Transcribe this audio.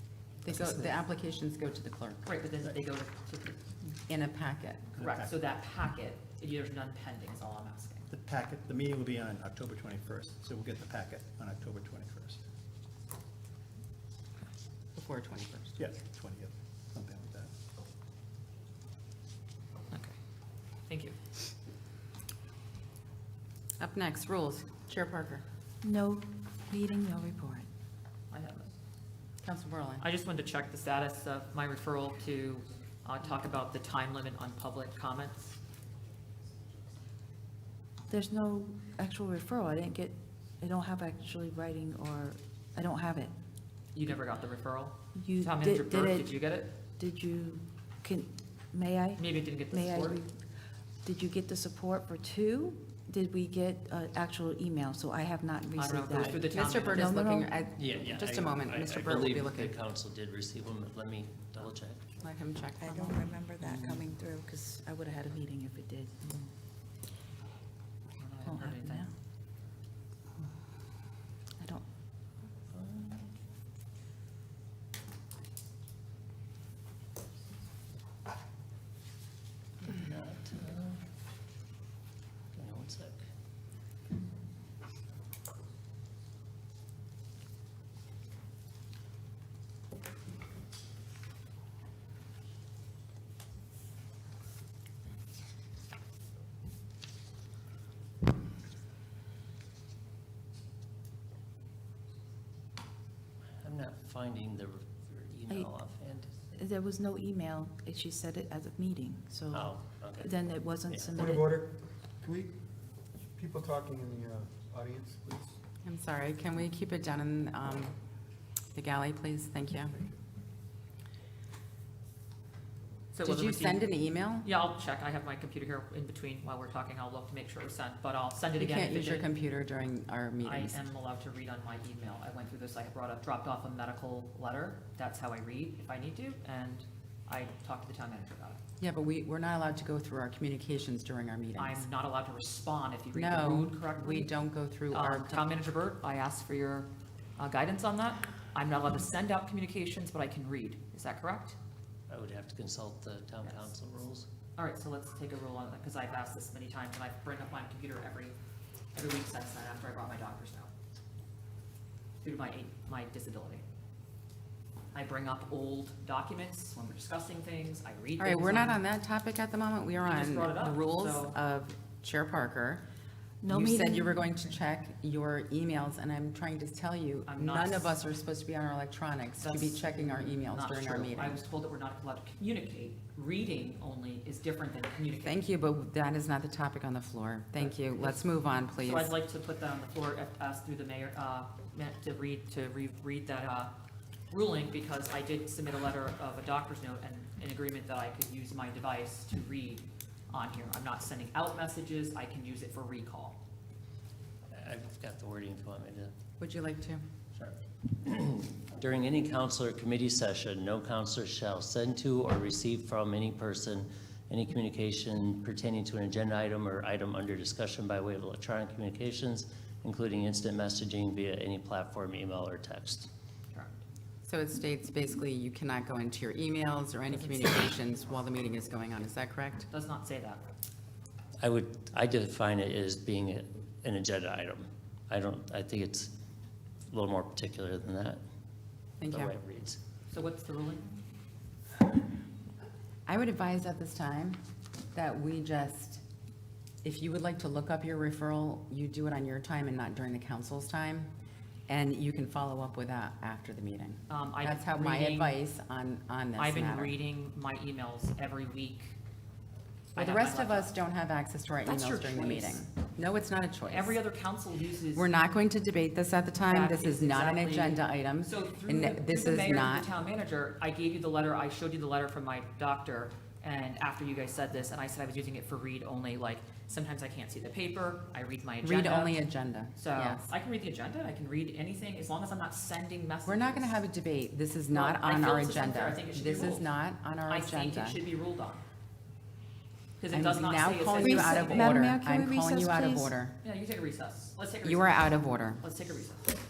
They go, the applications go to the clerk Right, but then they go to, in a packet. correct, so that packet, there's none pending is all I'm asking. The packet, the meeting will be on October 21st, so we'll get the packet on October 21st. Before 21st. Yes, 20th, something like that. Okay, thank you. Up next, rules. Chair Parker, No meeting, no report. I have it. Council Berlin. I just wanted to check the status of my referral to uh, talk about the time limit on public comments. There's no actual referral. I didn't get, I don't have actually writing or, I don't have it. You never got the referral? You Town Manager did, did Burke, it, did you get it? did you, can, may I? Maybe it didn't get the May I? support? re- Did you get the support for two? Did we get uh, actual email? So I have not I don't know, received if it was that. through the town. Mr. Bird manager. is No, no, looking, no. I- Yeah, yeah. just a I- moment, I- Mr. Bird will I be believe the looking. council did receive them, but let me double check. Let him check. for I a don't moment. remember that coming through because I would have had a meeting if it did. I Mm. don't know, I haven't Won't heard happen anything. now. I don't, Not, uh, hang on one sec. I'm not finding the the I- email offhand. there was no email. and She said it at the meeting, so. Oh, okay. Then it wasn't Yeah. Point of submitted. order, can we, people talking in the uh, audience, please? I'm sorry, can we keep it down in um, the galley, please? Thank you. So it Did wasn't you received? send an email? Yeah, I'll check. I have my computer here in between while we're talking. I'll look to make sure it was sent, but I'll send it You again. can't if it use your didn't. computer during our I meetings. am allowed to read on my email. I went through this, I brought up, dropped off a medical letter. That's how I read if I need to, and I talked to the town manager about it. Yeah, but we, we're not allowed to go through our communications during our meetings. I'm not allowed to respond if you read the No, rude correctly. we don't go through our. Um, Town Manager Burt, I asked for your uh, guidance on that. I'm not allowed to send out communications, but I can read. Is that correct? I would have to consult the town Yes. council rules. All right, so let's take a roll on that, because I've asked this many times, and I bring up my computer every, every week since then, after I brought my doctor's note. Due to my, my disability. I bring up old documents when we're discussing things, I read things. All right, we're not on that topic at the moment. We are You just on brought it the up, rules so- of Chair Parker. No You said meeting. you were going to check your emails, and I'm trying to tell you, I'm not- none of us are supposed to be on our electronics to be That's checking our emails Not during our true. I was meetings. told that we're not allowed to communicate. Reading only is different than communicating. Thank you, but that is not the topic on the floor. Thank you. Let's move on, please. So I'd like to put that on the floor, uh, ask through the mayor, uh, meant to read, to reread that uh, ruling, because I did submit a letter of a doctor's note and an agreement that I could use my device to read on here. I'm not sending out messages, I can use it for recall. I've got the wording if you want me to. Would you like to? During any council or committee session, no counselor shall send to or receive from any person any communication pertaining to an agenda item or item under discussion by way of electronic communications, including instant messaging via any platform, email, or text. Correct. So it states basically you cannot go into your emails or any communications while the meeting is going on. Is that correct? Does not say that. I would, I define it as being a- an agenda item. I don't, I think it's a little more particular than that, Thank the way you. it reads. So what's the ruling? I would advise at this time that we just, if you would like to look up your referral, you do it on your time and not during the council's time. And you can follow up with that after the meeting. Um, I've That's how been my reading- advice on, on this I've been matter. reading my emails every week. I Well, the have my rest of laptop. us don't have access to our That's your emails during the choice. meeting. No, it's not a choice. Every other council uses. We're not going to debate this at the time. That This is not an exactly- agenda item. So through and the, this through the mayor is and not- the town manager, I gave you the letter, I showed you the letter from my doctor, and after you guys said this, and I said I was using it for read only, like, sometimes I can't see the paper, I read my Read agenda. only agenda, So yes. I can read the agenda, I can read anything, as long as I'm not sending messages. We're not going to have a debate. This is Well, not I on feel our this is unfair. I agenda. think it should be This is ruled. not on our I think agenda. it should be ruled on. Because it I'm does not now say it calling says- you out of Recess- Madam order. Mayor, can I'm we calling you recess, out of please? order. Yeah, you take a recess, let's take a recess. You are out of order. Let's take a recess.